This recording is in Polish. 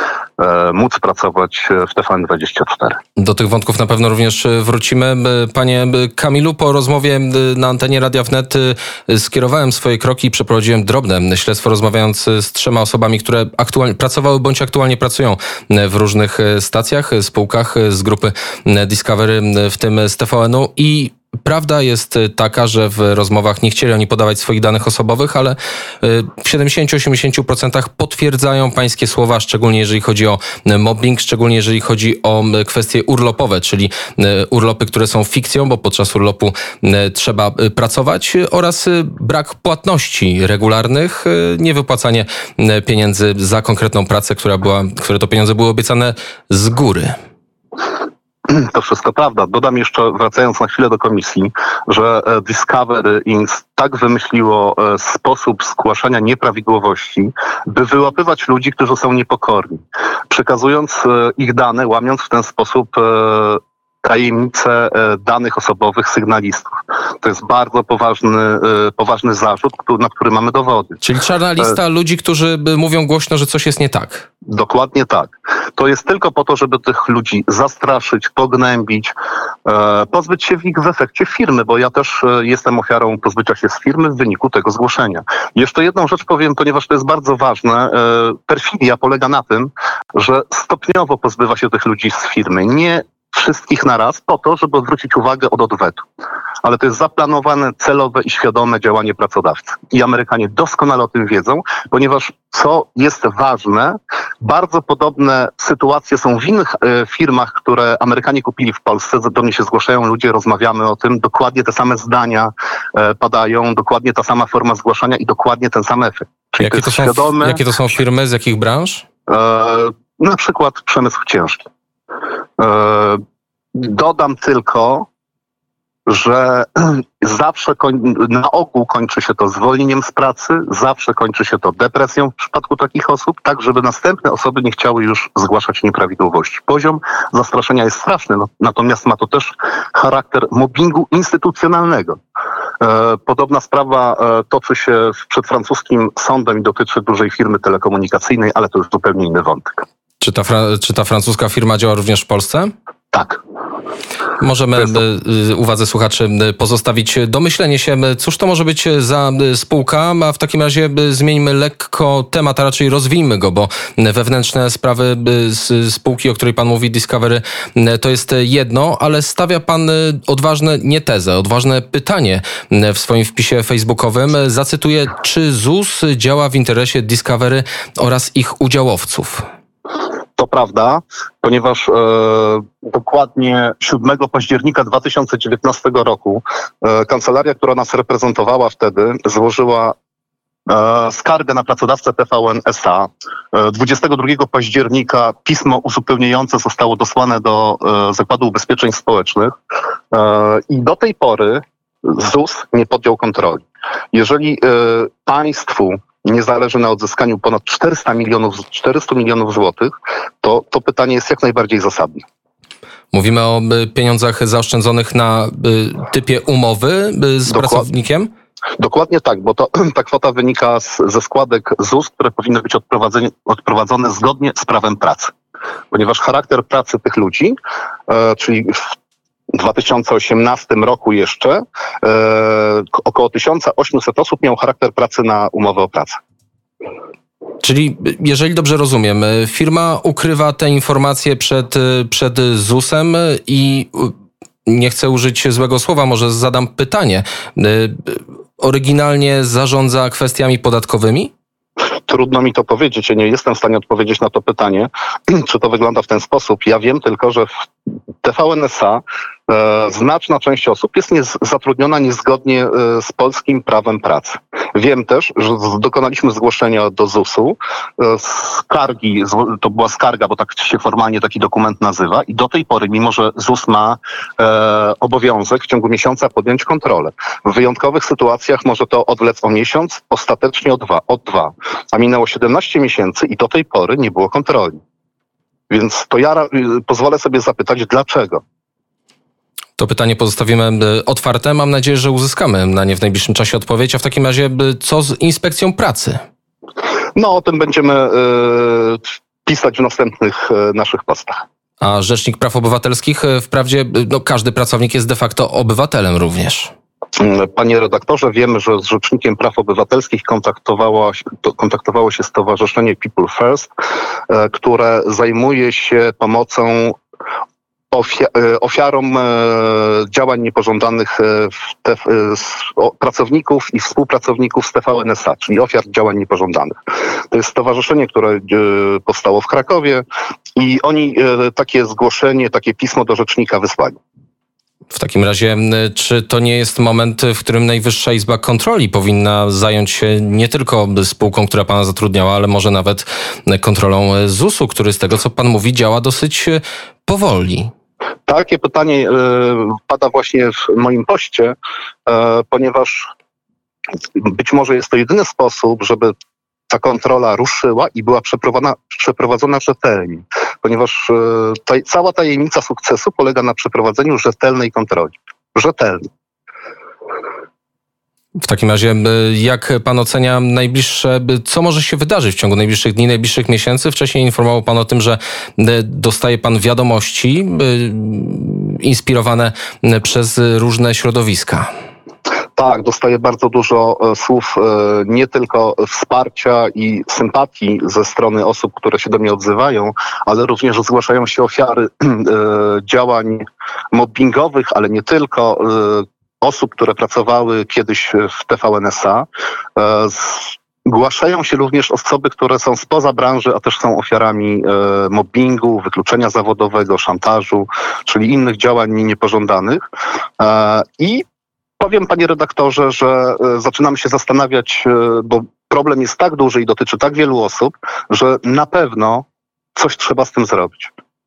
móc pracować w TVN24. Do tych wątków na pewno również wrócimy. Panie Kamilu, po rozmowie na antenie Radia Wnet skierowałem swoje kroki i przeprowadziłem drobne śledztwo, rozmawiając z trzema osobami, które aktualnie, pracowały bądź aktualnie pracują w różnych e, stacjach, e, spółkach e, z grupy Discovery, w tym z TVN-u i Prawda jest taka, że w rozmowach nie chcieli oni podawać swoich danych osobowych, ale w 70-80% potwierdzają pańskie słowa, szczególnie jeżeli chodzi o mobbing, szczególnie jeżeli chodzi o kwestie urlopowe, czyli urlopy, które są fikcją, bo podczas urlopu trzeba pracować oraz brak płatności regularnych, niewypłacanie pieniędzy za konkretną pracę, która była, które to pieniądze były obiecane z góry. To wszystko prawda. Dodam jeszcze, wracając na chwilę do komisji, że e, Discovery Inc. tak wymyśliło e, sposób zgłaszania nieprawidłowości, by wyłapywać ludzi, którzy są niepokorni. Przekazując e, ich dane, łamiąc w ten sposób tajemnice danych osobowych sygnalistów. To jest bardzo poważny, poważny zarzut, na który mamy dowody. Czyli czarna lista ludzi, którzy mówią głośno, że coś jest nie tak. Dokładnie tak. To jest tylko po to, żeby tych ludzi zastraszyć, pognębić, e, pozbyć się w nich w efekcie firmy, bo ja też e, jestem ofiarą pozbycia się z firmy w wyniku tego zgłoszenia. Jeszcze jedną rzecz powiem, ponieważ to jest bardzo ważne. E, perfidia polega na tym, że stopniowo pozbywa się tych ludzi z firmy. Nie wszystkich naraz po to, żeby odwrócić uwagę od odwetu. Ale to jest zaplanowane, celowe i świadome działanie pracodawcy. I Amerykanie doskonale o tym wiedzą, ponieważ co jest ważne, bardzo podobne sytuacje są w innych e, firmach, które Amerykanie kupili w Polsce. Do mnie się zgłaszają ludzie, rozmawiamy o tym. Dokładnie te same zdania e, padają, dokładnie ta sama forma zgłaszania i dokładnie ten sam efekt. Czyli Jakie to to, są, świadome, jakie to są firmy, z jakich branż? e, na przykład przemysł ciężki. E, dodam tylko, że zawsze na ogół kończy się to zwolnieniem z pracy, zawsze kończy się to depresją w przypadku takich osób, tak żeby następne osoby nie chciały już zgłaszać nieprawidłowości. Poziom zastraszenia jest straszny, no, natomiast ma to też charakter mobbingu instytucjonalnego. E, Podobna sprawa e, toczy się przed francuskim sądem i dotyczy dużej firmy telekomunikacyjnej, ale to już zupełnie inny wątek. Czy ta, czy ta francuska firma działa również w Polsce? Tak, Możemy y, y, uwadze słuchaczy y, pozostawić domyślenie się, cóż to może być za spółka, a w takim razie zmieńmy lekko temat, a raczej rozwijmy go, bo wewnętrzne sprawy z spółki, o której pan mówi, Discovery, to jest jedno, ale stawia pan odważne, nie tezę, odważne pytanie w swoim wpisie facebookowym. Zacytuję, czy ZUS działa w interesie Discovery oraz ich udziałowców? Prawda, ponieważ e, dokładnie 7 października 2019 roku e, kancelaria, która nas reprezentowała wtedy, złożyła e, skargę na pracodawcę TVN SA. E, 22 października pismo uzupełniające zostało dosłane do e, Zakładu Ubezpieczeń Społecznych e, i do tej pory ZUS nie podjął kontroli. Jeżeli e, państwu nie zależy na odzyskaniu ponad 400 milionów, 400 milionów złotych, to to pytanie jest jak najbardziej zasadne. Mówimy o y, pieniądzach zaoszczędzonych na y, typie umowy y, z Dokład- pracownikiem? Dokładnie tak, bo to, ta kwota wynika z, ze składek ZUS, które powinny być odprowadzone zgodnie z prawem pracy. Ponieważ charakter pracy tych ludzi, e, czyli w 2018 roku jeszcze e, około 1800 osób miało charakter pracy na umowę o pracę. Czyli, jeżeli dobrze rozumiem, y, firma ukrywa te informacje przed, y, przed ZUS-em i y, nie chcę użyć złego słowa, może zadam pytanie. Oryginalnie zarządza kwestiami podatkowymi? Trudno mi to powiedzieć, ja nie jestem w stanie odpowiedzieć na to pytanie, czy to wygląda w ten sposób. Ja wiem tylko, że w TVN SA e, znaczna część osób jest nie, zatrudniona niezgodnie e, z polskim prawem pracy. Wiem też, że dokonaliśmy zgłoszenia do ZUS-u, e, skargi, to była skarga, bo tak się formalnie taki dokument nazywa i do tej pory, mimo że ZUS ma e, obowiązek w ciągu miesiąca podjąć kontrolę, w wyjątkowych sytuacjach może to odwlec o miesiąc, ostatecznie o dwa, o dwa. A minęło 17 miesięcy i do tej pory nie było kontroli. Więc to ja y, pozwolę sobie zapytać, dlaczego? To pytanie pozostawimy y, otwarte. Mam nadzieję, że uzyskamy na nie w najbliższym czasie odpowiedź. A w takim razie, y, co z inspekcją pracy? No, o tym będziemy y, pisać w następnych y, naszych postach. A Rzecznik Praw Obywatelskich, wprawdzie no, każdy pracownik jest de facto obywatelem również. Mm, Panie redaktorze, wiemy, że z Rzecznikiem Praw Obywatelskich kontaktowało, kontaktowało się Stowarzyszenie People First, e, które zajmuje się pomocą e, ofiarom e, działań niepożądanych e, e, pracowników i współpracowników z TVN SA, czyli ofiar działań niepożądanych. To jest stowarzyszenie, które e, powstało w Krakowie i oni e, takie zgłoszenie, takie pismo do Rzecznika wysłali. W takim razie, czy to nie jest moment, w którym Najwyższa Izba Kontroli powinna zająć się nie tylko spółką, która pana zatrudniała, ale może nawet kontrolą ZUS-u, który z tego, co pan mówi, działa dosyć powoli? Takie pytanie e, pada właśnie w moim poście, e, ponieważ być może jest to jedyny sposób, żeby ta kontrola ruszyła i była przeprowadzona, przeprowadzona rzetelnie, ponieważ e, cała tajemnica sukcesu polega na przeprowadzeniu rzetelnej kontroli. Rzetelnej. W takim razie, y, jak pan ocenia najbliższe, y, co może się wydarzyć w ciągu najbliższych dni, najbliższych miesięcy? Wcześniej informował pan o tym, że y, dostaje pan wiadomości inspirowane przez różne środowiska. Tak, dostaję bardzo dużo e, słów e, nie tylko wsparcia i sympatii ze strony osób, które się do mnie odzywają, ale również zgłaszają się ofiary e, działań mobbingowych, ale nie tylko e, osób, które pracowały kiedyś w TVN SA. E, Zgłaszają się również osoby, które są spoza branży, a też są ofiarami e, mobbingu, wykluczenia zawodowego, szantażu, czyli innych działań niepożądanych. E, I Powiem, panie redaktorze, że e, zaczynam się zastanawiać, bo problem jest tak duży i dotyczy tak wielu osób, że na pewno coś trzeba z tym zrobić.